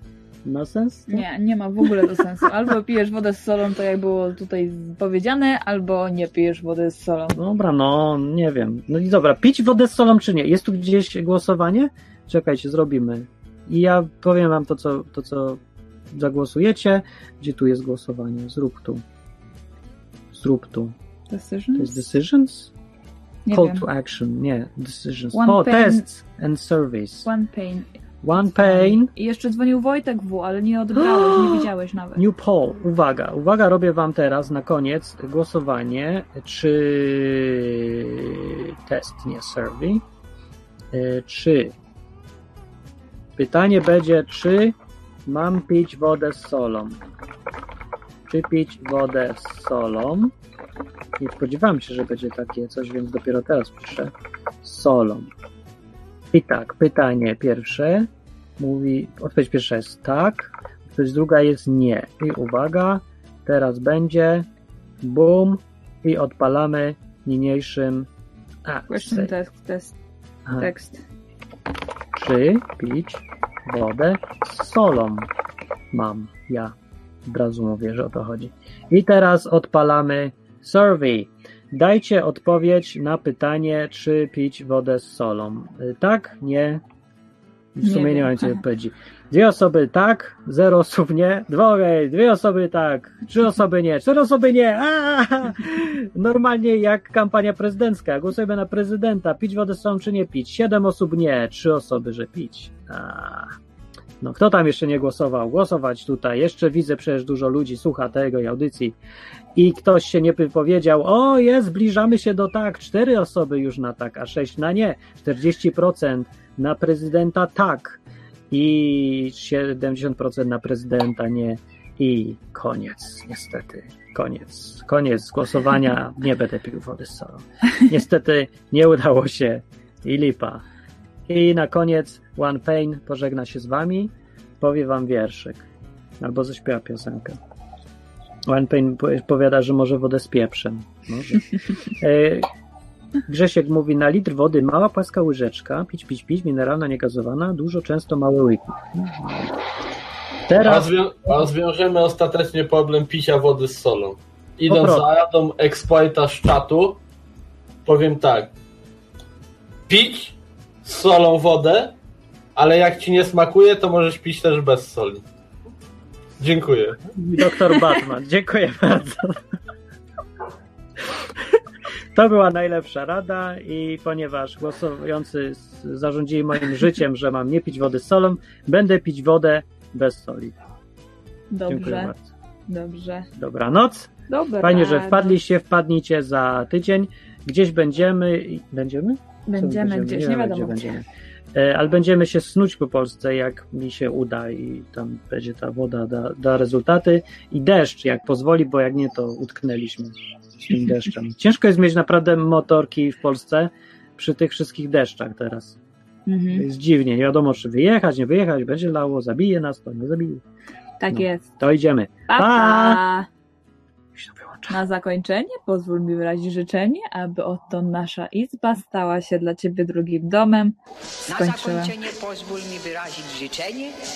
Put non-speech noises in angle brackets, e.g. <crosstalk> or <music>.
Ma sens? to? Nie, nie ma w ogóle to sensu. Albo pijesz wodę z solą, tak jak było tutaj powiedziane, albo nie pijesz wody z solą. Dobra, no nie wiem. No i dobra, pić wodę z solą czy nie? Jest tu gdzieś głosowanie? Czekajcie, zrobimy. I ja powiem wam to, co, to, co zagłosujecie. Gdzie tu jest głosowanie? Zrób tu. Zrób tu. To jest Decisions? decisions? Nie Call wiem. to action. Nie, decisions. One o, pen- tests and surveys. One pain. One pain. I jeszcze dzwonił Wojtek W, ale nie odebrałeś, nie <gasps> widziałeś nawet. New poll. Uwaga, uwaga, robię wam teraz na koniec głosowanie, czy test, nie survey, czy pytanie będzie, czy mam pić wodę z solą? Czy pić wodę z solą? Nie spodziewałem się, że będzie takie coś, więc dopiero teraz piszę. Z solą. I tak, pytanie pierwsze mówi, odpowiedź pierwsza jest tak, odpowiedź druga jest nie. I uwaga, teraz będzie bum i odpalamy niniejszym a, Question test, test, Aha. tekst. czy pić wodę z solą mam ja. Od razu mówię, że o to chodzi. I teraz odpalamy survey. Dajcie odpowiedź na pytanie, czy pić wodę z solą. Y, Tak? Nie? W Nie sumie nie, wiem. mam odpowiedzi. Dwie osoby tak, zero osób nie, dwie, dwie osoby tak, trzy osoby nie, cztery osoby nie. Aaaa! Normalnie jak kampania prezydencka. Głosujemy na prezydenta. Pić wodę z solą czy nie pić? Siedem osób nie, trzy osoby, że pić. No kto tam jeszcze nie głosował? Głosować tutaj. Jeszcze widzę przecież dużo ludzi słucha tego i audycji. I ktoś się nie wypowiedział. O, jest, zbliżamy się do tak. Cztery osoby już na tak, a sześć na nie. 40% na prezydenta tak. I 70% na prezydenta nie. I koniec, niestety. Koniec. Koniec głosowania. Nie będę pił wody z solą. Niestety nie udało się. I lipa. I na koniec One Pain pożegna się z wami, powie wam wierszyk. Albo zaśpiewa piosenkę. One Pain po- powiada, że może wodę z pieprzem. Może. <laughs> E, Grzesiek mówi, na litr wody mała płaska łyżeczka, pić, pić, pić, mineralna, niegazowana, dużo, często małe łyki. A, Teraz zwią- a zwiążemy ostatecznie problem picia wody z solą. Idąc Poproszę. za radą exploita z czatu, powiem tak. Pić solą wodę, ale jak ci nie smakuje, to możesz pić też bez soli. Dziękuję. Doktor Batman. Dziękuję bardzo. To była najlepsza rada i ponieważ głosujący zarządzili moim życiem, że mam nie pić wody z solą, będę pić wodę bez soli. Dziękuję Dobrze, bardzo. dobrze. Dobranoc. Dobra. Fajnie, że wpadliście, wpadnijcie za tydzień. Gdzieś będziemy. i- Będziemy? Będziemy gdzieś, nie wiadomo gdzie gdzie. będziemy. E, Ale będziemy się snuć po Polsce, jak mi się uda i tam będzie ta woda da, da rezultaty. I deszcz, jak pozwoli, bo jak nie, to utknęliśmy z tym deszczem. <laughs> Ciężko jest mieć naprawdę motorki w Polsce przy tych wszystkich deszczach teraz. Mhm. Jest dziwnie, nie wiadomo czy wyjechać, nie wyjechać, będzie lało, zabije nas to, nie zabije. Tak No. jest. To idziemy. Pa, Pa! pa. Na zakończenie pozwól mi wyrazić życzenie, aby oto nasza izba stała się dla Ciebie drugim domem. Na Skończyłem. zakończenie pozwól mi wyrazić życzenie,